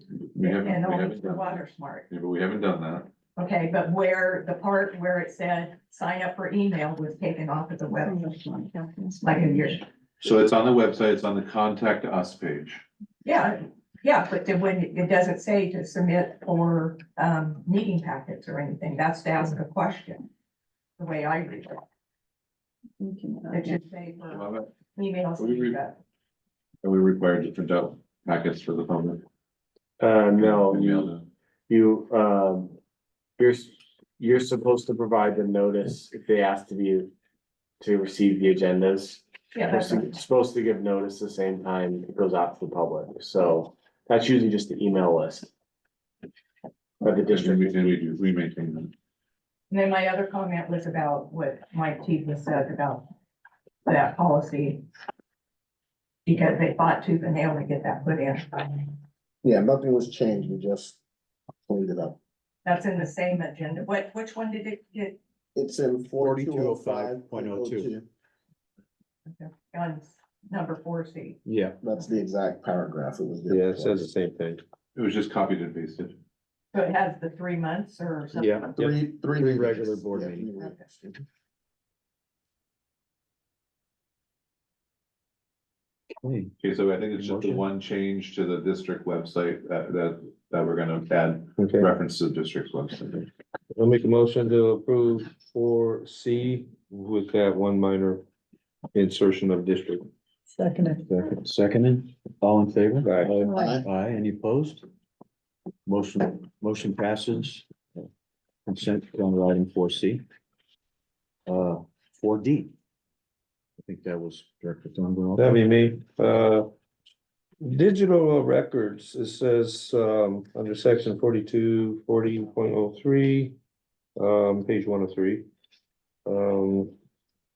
We haven't, and we only haven't for done that. water smart. Yeah, but we haven't done that. Okay, but where the part where it said sign up for email was taken off of the web, like a year. So it's on the website, it's on the contact us page. Yeah, yeah, but then when it- it doesn't say to submit for um meeting packets or anything, that's to ask a question. The way I read it, it should say for Love it. emails. We read- Are we required to print out packets for the public? Uh, Email no, them. you, um, you're, s- you're supposed to provide the notice if they ask to be, to receive the agendas. Yeah, You're that's right. su- supposed to give notice the same time it goes out to the public, so that's usually just the email list. Of the And then district, we, then we do, we maintain them. And then my other comment was about what Mike Teasley said about that policy. Because they fought tooth and nail to get that put in. Yeah, nothing was changed, we just cleaned it up. That's in the same agenda. What, which one did it get? It's in forty-two oh five point oh two. 4205.02. On number four C. Yeah, That's the exact paragraph it was. yeah, it says the same thing. It was just copied and pasted. So it has the three months or something? Yeah. Three, three. Three regular meetings. board Yeah, three meetings. meetings. Okay, so I think it's just the Motion. one change to the district website that, that, that we're gonna add Okay, reference to the district's website. I'll make a motion to approve four C with that one minor insertion of district. Seconded. Seconded, all in favor? Aye. Aye. Aye, any opposed? Motion, motion passes. Consent calendar item four C. Uh, four D. I think that was Director Thornwell. That'd be me, uh. Digital records, it says, um, under section forty-two, forty point oh three, um, page one oh three. Um.